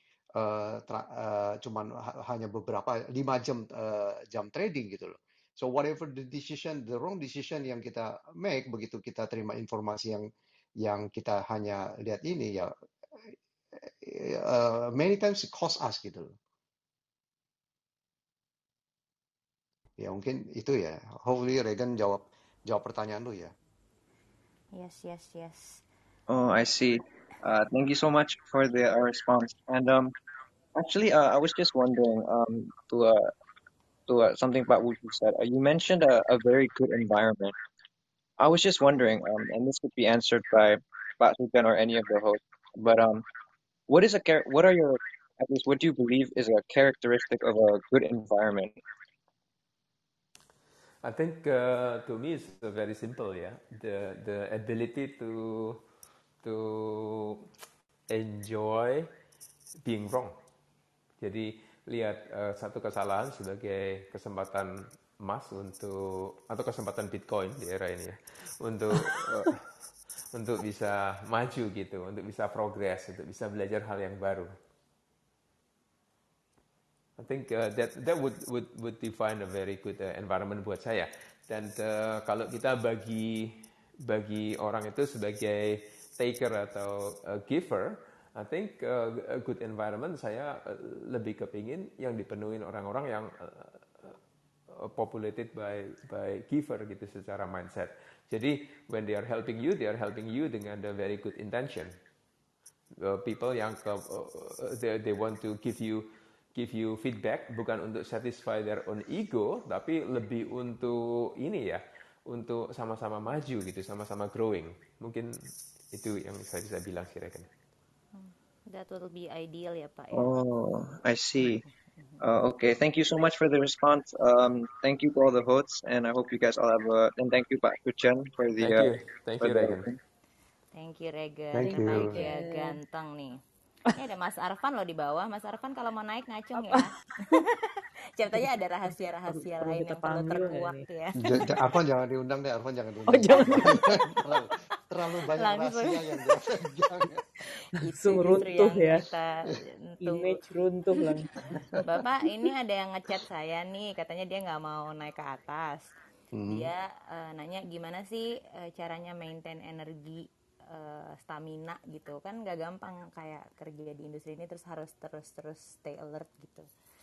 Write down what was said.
uh, tra- uh, cuman ha- hanya beberapa lima jam uh, jam trading gitu loh. So whatever the decision, the wrong decision yang kita make begitu kita terima informasi yang yang kita hanya lihat ini ya uh, many times it cost us gitu loh. Ya mungkin itu ya. Hopefully Regan jawab jawab pertanyaan lu ya. Yes, yes, yes. Oh, I see. Uh, thank you so much for the uh, response. And um, actually, uh, I was just wondering um, to uh, to uh, something about what you said. Uh, you mentioned a, a very good environment. I was just wondering, um, and this could be answered by Pak Sujan or any of the hosts. But um, what is a char- what are your at least what do you believe is a characteristic of a good environment? I think uh, to me it's very simple ya. The the ability to to enjoy being wrong. Jadi lihat uh, satu kesalahan sebagai kesempatan emas untuk atau kesempatan Bitcoin di era ini ya untuk uh, untuk bisa maju gitu, untuk bisa progres, untuk bisa belajar hal yang baru. I think uh, that that would would would define a very good uh, environment buat saya. Dan uh, kalau kita bagi bagi orang itu sebagai taker atau uh, giver, I think uh, a good environment saya uh, lebih kepingin yang dipenuhi orang-orang yang uh, uh, populated by by giver gitu secara mindset. Jadi when they are helping you, they are helping you dengan a very good intention. Uh, people yang ke, uh, they, they want to give you give you feedback bukan untuk satisfy their own ego tapi lebih untuk ini ya untuk sama-sama maju gitu sama-sama growing mungkin itu yang saya bisa bilang sih Reken. That will be ideal ya Pak ya. Oh, I see. Uh, okay, thank you so much for the response. Um, thank you to all the hosts, and I hope you guys all have a. And thank you, Pak Kuchen, for the. Thank Uh, you, thank for you the Regen. Thank you Regan. Thank you. naik ya ganteng nih. Ini ada Mas Arfan loh di bawah. Mas Arfan kalau mau naik ngacung ya. Ceritanya ada rahasia-rahasia lain yang perlu nggak terkuak ya. Arfan jangan diundang deh, Arfan jangan Oh diundang. jangan terlalu, banyak Langsung. rahasia yang dia pegang. Langsung runtuh ya. kita. Image runtuh langsung. Bapak ini ada yang ngechat saya nih, katanya dia nggak mau naik ke atas. Hmm. Dia eh, nanya gimana sih eh, caranya maintain energi eh, stamina gitu kan nggak gampang kayak kerja di industri ini terus harus terus terus stay alert gitu.